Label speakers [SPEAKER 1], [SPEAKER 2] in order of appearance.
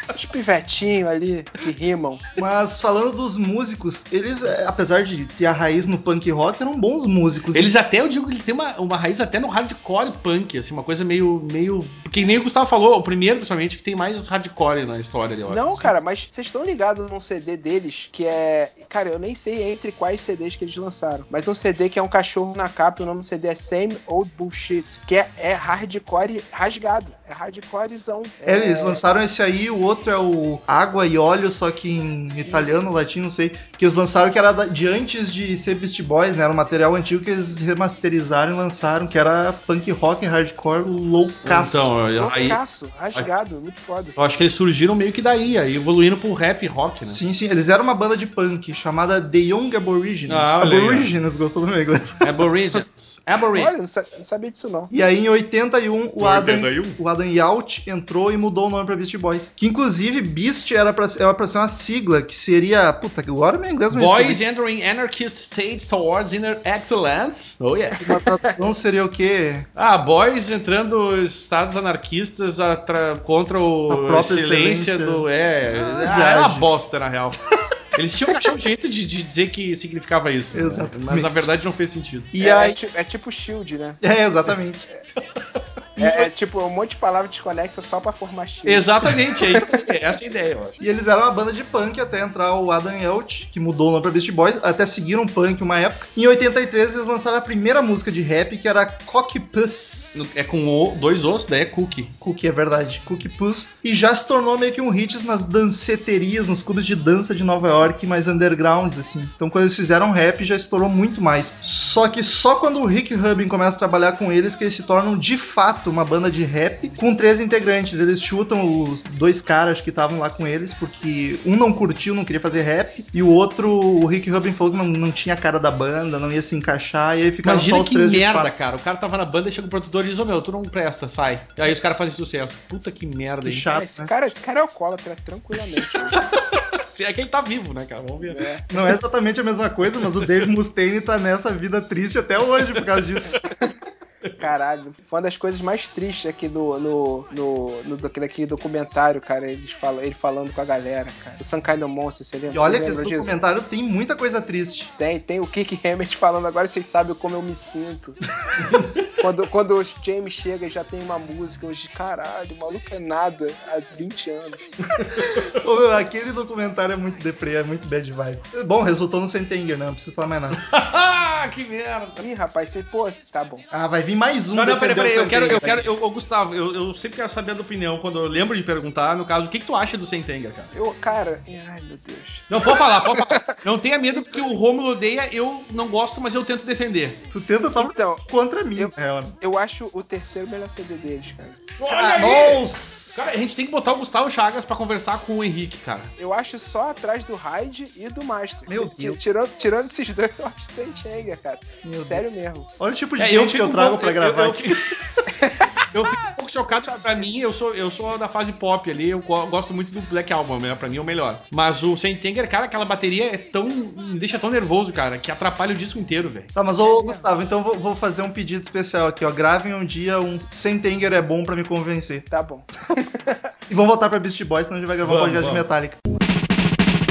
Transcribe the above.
[SPEAKER 1] uns pivetinhos ali que rimam.
[SPEAKER 2] Mas falando dos músicos, eles, eh, apesar de ter a raiz no punk rock, eram bons músicos.
[SPEAKER 3] Eles até, eu digo que eles têm uma, uma raiz até no hardcore punk, assim, uma coisa meio. meio. Porque nem o Gustavo falou, o primeiro, principalmente, que tem mais hardcore na história, eu acho.
[SPEAKER 1] Não, cara, mas vocês estão ligados num CD deles que é. Cara, eu nem sei entre quais CDs que eles lançaram. Mas é um CD que é um cachorro na capa, e o nome do CD é Same Old Bullshit. Que é, é hardcore rasgado. É hardcorezão.
[SPEAKER 2] É, eles
[SPEAKER 1] É,
[SPEAKER 2] lançaram esse aí, o outro é o Água e Óleo, só que em italiano, latim, não sei. Que eles lançaram que era da- de antes de ser Beast Boys, né? Era um material antigo que eles remasterizaram e lançaram, que era punk rock hardcore loucaço.
[SPEAKER 3] Então, eu- aí.
[SPEAKER 1] loucaço, rasgado, muito foda.
[SPEAKER 3] Eu acho que eles surgiram meio que daí, aí evoluindo pro rap rock, né?
[SPEAKER 2] Sim, sim, eles eram uma banda de punk chamada The Young Aborigines.
[SPEAKER 3] Ah, olha aí, ó.
[SPEAKER 2] Aborigines, gostou do meu inglês?
[SPEAKER 3] Aborigines. Aborigines.
[SPEAKER 1] Olha, não, sa- não sabia disso não.
[SPEAKER 2] E aí, em 81, o Adam,
[SPEAKER 3] 81?
[SPEAKER 2] o Adam Yaut entrou e mudou o nome pra Beast Boys. Que, inclusive, Beast era pra, era pra ser uma sigla, que seria... Puta, que agora meu inglês... me-
[SPEAKER 3] Boys entering anarchist states towards inner excellence. Oh yeah.
[SPEAKER 2] Uma tradução seria o quê?
[SPEAKER 3] Ah, boys entrando estados anarquistas atra- contra
[SPEAKER 2] A
[SPEAKER 3] o
[SPEAKER 2] própria
[SPEAKER 3] excelência,
[SPEAKER 2] excelência.
[SPEAKER 3] do. É,
[SPEAKER 2] Ah,
[SPEAKER 3] ah, era uma
[SPEAKER 2] verdade.
[SPEAKER 3] bosta, na real. Eles tinham que achar um jeito de, de dizer que significava isso. né?
[SPEAKER 2] Exatamente.
[SPEAKER 3] Mas na verdade não fez sentido.
[SPEAKER 2] E
[SPEAKER 1] é,
[SPEAKER 2] aí...
[SPEAKER 1] é ti- é tipo Shield, né?
[SPEAKER 2] É, exatamente.
[SPEAKER 1] É, é tipo um monte de palavra desconexa só pra formar Shield.
[SPEAKER 3] Exatamente, é isso aí, é essa a ideia, eu acho.
[SPEAKER 2] E eles eram uma banda de punk até entrar o Adam Yaut, que mudou o nome pra Beast Boys, até seguiram punk uma época. Em 83, eles lançaram a primeira música de rap, que era Cock Puss.
[SPEAKER 3] No- É com o- dois ossos, daí é cookie.
[SPEAKER 2] Cookie, é verdade. Cookie Puss. E já se tornou meio que um hit nas danceterias, nos clubes de dança de Nova York, mais undergrounds, assim. Então, quando eles fizeram rap, já estourou muito mais. Só que só quando o Rick Rubin começa a trabalhar com eles, que eles se tornam de fato uma banda de rap com três integrantes. Eles chutam os dois caras que estavam lá com eles, porque um não curtiu, não queria fazer rap, e o outro, o Rick Rubin falou que não, não tinha a cara da banda, não ia se encaixar, e aí ficaram só
[SPEAKER 3] Imagina
[SPEAKER 2] os
[SPEAKER 3] que
[SPEAKER 2] três de
[SPEAKER 3] merda,
[SPEAKER 2] fato.
[SPEAKER 3] cara. O cara tava na banda e chega o produtor e diz: Ô meu, tu não presta, sai. E aí os caras fazem sucesso. Puta que merda,
[SPEAKER 2] Que
[SPEAKER 3] hein?
[SPEAKER 2] chato,
[SPEAKER 1] Cara, esse,
[SPEAKER 2] né?
[SPEAKER 1] cara, esse cara é alcoólatra, tranquilamente.
[SPEAKER 3] É que ele tá vivo, né, cara? Vamos ver.
[SPEAKER 1] né?
[SPEAKER 2] Não é exatamente a mesma coisa, mas o Dave Mustaine tá nessa vida triste até hoje por causa disso.
[SPEAKER 1] Caralho. Foi uma das coisas mais tristes aqui do, no, no, no, do- daquele documentário, cara. Eles falam, ele falando com a galera, cara. O Sun Kind of Monster, você lembra?
[SPEAKER 2] E olha
[SPEAKER 1] Você
[SPEAKER 2] que esse
[SPEAKER 1] lembra disso?
[SPEAKER 2] documentário tem muita coisa triste.
[SPEAKER 1] Tem, tem o Kick Hammett falando agora, vocês sabem como eu me sinto. quando, quando o James chega e já tem uma música, hoje, caralho, o maluco é nada há 20 anos.
[SPEAKER 2] Ô, meu, Aquele documentário é muito deprê, é muito bad vibe. Bom, resultou no Sentenger, né? Não preciso falar mais nada.
[SPEAKER 3] que merda.
[SPEAKER 1] Ih, rapaz, você, pô, tá bom.
[SPEAKER 2] Ah, vai vir mais um.
[SPEAKER 3] Não, não, peraí,
[SPEAKER 2] defender
[SPEAKER 3] peraí,
[SPEAKER 2] o
[SPEAKER 3] eu quero, eu
[SPEAKER 2] Sentenger.
[SPEAKER 3] quero, eu, ô, Gustavo, eu, eu sempre quero saber a tua opinião quando eu lembro de perguntar, no caso, o que, que tu acha do Sentenga, cara?
[SPEAKER 1] Eu, cara, ai meu Deus.
[SPEAKER 3] Não, pode falar, pode falar. Não tenha medo porque o Romulo odeia, eu não gosto, mas eu tento defender.
[SPEAKER 2] Tu tenta só
[SPEAKER 1] Então,
[SPEAKER 2] contra mim.
[SPEAKER 1] eu-
[SPEAKER 2] É, olha.
[SPEAKER 1] Eu acho o terceiro melhor CD deles, cara.
[SPEAKER 2] Ah, nossa!
[SPEAKER 3] Cara, a gente tem que botar o Gustavo Chagas pra conversar com o Henrique, cara.
[SPEAKER 1] Eu acho só atrás do Hyde e do Master.
[SPEAKER 2] Meu
[SPEAKER 1] Ti-
[SPEAKER 2] Deus.
[SPEAKER 1] Tirando, tirando esses dois, eu acho que chega, cara.
[SPEAKER 2] Meu
[SPEAKER 1] Sério mesmo.
[SPEAKER 2] Olha o tipo de
[SPEAKER 3] É,
[SPEAKER 2] gente que
[SPEAKER 3] fico
[SPEAKER 2] eu
[SPEAKER 3] um
[SPEAKER 2] trago
[SPEAKER 3] pouco-
[SPEAKER 2] pra
[SPEAKER 3] eu-
[SPEAKER 2] gravar
[SPEAKER 3] eu-
[SPEAKER 2] aqui.
[SPEAKER 3] Eu fico um pouco chocado, pra mim, eu sou, eu sou da fase pop ali, eu go- gosto muito do Black Album, né? pra mim é o melhor. Mas o Sentenger, cara, aquela bateria é tão. me deixa tão nervoso, cara, que atrapalha o disco inteiro, velho.
[SPEAKER 2] Tá, mas ô Gustavo, então vou, vou fazer um pedido especial aqui, ó. Gravem um dia um Sentenger é bom pra me convencer.
[SPEAKER 1] Tá bom.
[SPEAKER 2] E vamos voltar pra Beast Boys, senão a gente vai gravar um
[SPEAKER 3] Vamos,
[SPEAKER 2] podcast de
[SPEAKER 3] vamos.
[SPEAKER 2] Metallica.